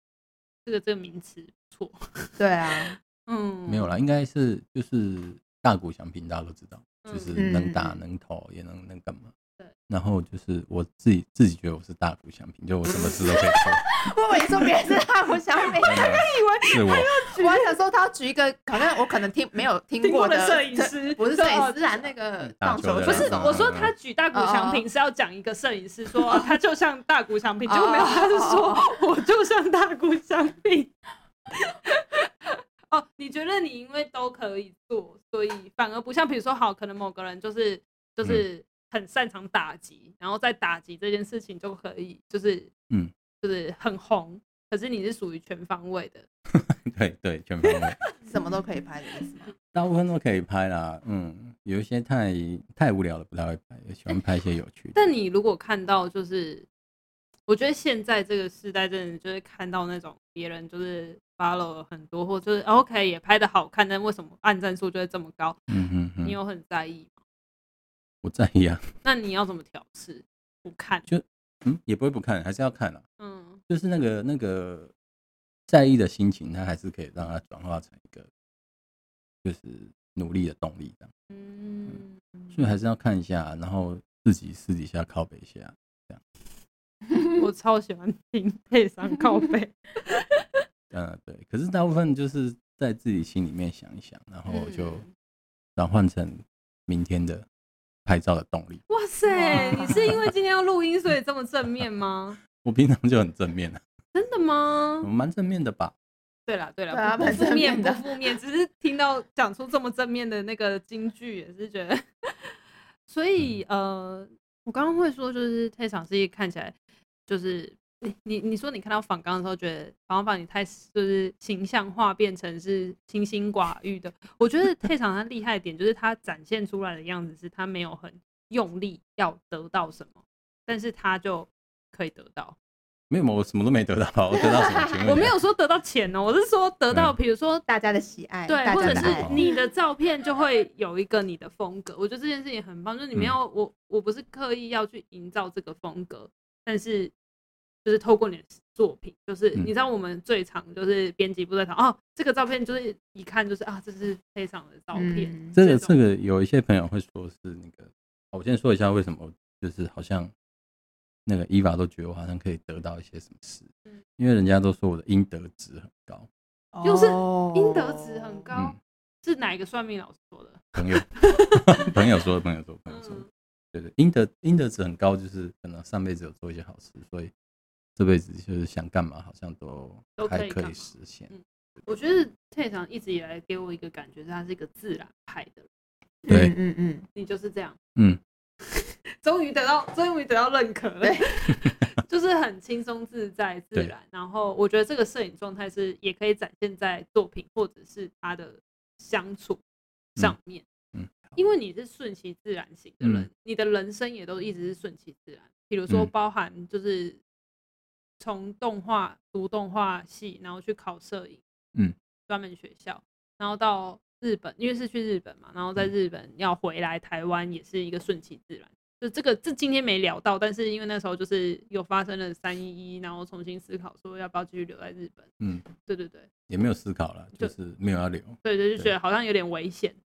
这个这个名词不错。对 啊， 嗯，没有啦，应该是就是大股祥平，大家都知道，就是嗯能打嗯能投，也能能干嘛。对。然后就是我自己自己觉得我是大股祥平，就我什么事都可以做。我以为你说别人是大我想 美，真的是我，我还想说他要举一个好像我可能听没有听过听过的摄影师不是摄影师啊，那个打棒球球的啊手不是那种我说他举大谷翔哦平是要讲一个摄影师说啊他就像大谷翔平，哦结果没有，他是说哦 我就像大谷翔平。 哦，你觉得你因为都可以做，所以反而不像比如说好，可能某个人就是就是很擅长打击，然后在打击这件事情就可以就是嗯就是很红，可是你是属于全方位的，对对，全方位，什么都可以拍的意思嗯吗？大部分都可以拍啦。嗯，有一些太太无聊了，不太会拍，也喜欢拍一些有趣的。但你如果看到，就是我觉得现在这个时代，真的就是看到那种别人就是 follow 了很多，或就是 OK 也拍的好看，但为什么按赞数就会这么高？嗯哼你哼，有很在意吗？我在意啊，那你要怎么调试？不看，就嗯，也不会不看，还是要看啊。嗯，就是那个那个在意的心情，它还是可以让它转化成一个就是努力的动力这样。嗯，所以还是要看一下，啊然后自己私底下靠北一下。啊嗯我超喜欢听 配上靠背，嗯，对。可是大部分就是在自己心里面想一想，然后就嗯转换成明天的拍照的动力。哇塞，哇你是因为今天要录音所以这么正面吗？我平常就很正面啊， 真的吗我？蛮正面的吧？对啦，对对啦，啊不不蛮负正面，面不的负面，只是听到讲出这么正面的那个金句，也是觉得。所以呃，我刚刚会说，就是退场是看起来就是你你你说你看到仿刚的时候，觉得仿仿你太就是形象化变成是清心寡欲的。我觉得退场他厉害的点就是他展现出来的样子是他没有很用力要得到什么，但是他就可以得到。没有，我什么都没得到，我得到什么？请问一下我没有说得到钱哦、我是说得到，嗯比如说大家的喜爱，对，哎大或家者的是爱哦你的照片就会有一个你的风格。我觉得这件事情很棒，就是嗯你没有、我，我不是刻意要去营造这个风格，但是就是透过你的作品，就是、嗯你知道我们最常就是编辑部在谈哦，这个照片就是一看就是啊，这是非常的照片。嗯这个种这个有一些朋友会说是那个，我先说一下为什么，就是好像那个伊娃都觉得我好像可以得到一些什么事，嗯因为人家都说我的应得值很高，就是哦应得值很高，嗯，是哪一个算命老师说的？朋 友朋友说朋友说朋友说，嗯对对，应得应得值很高，就是可能上辈子有做一些好事，所以这辈子就是想干嘛好像都都可以还可干嘛以实现嗯，我觉得退场一直以来给我一个感觉是他是一个自然派的人，对嗯嗯嗯，你就是这样。嗯，终于得到，终于得到认可了对， 就是很轻松自在、自对然。然后我觉得这个摄影状态是也可以展现在作品或者是他的相处上面，嗯好因为你是顺其自然型的人，嗯你的人生也都一直是顺其自然。比如说，嗯包含就是从动画读动画系，然后去考摄影，嗯，专门学校，然后到日本，因为是去日本嘛，然后在嗯日本要回来台湾也是一个顺其自然。就这个，这今天没聊到，但是因为那时候就是有发生了三一一，然后重新思考说要不要继续留在日本。嗯，对对对也没有思考了，对就是没有要留，对对，就觉对得好像有点危险，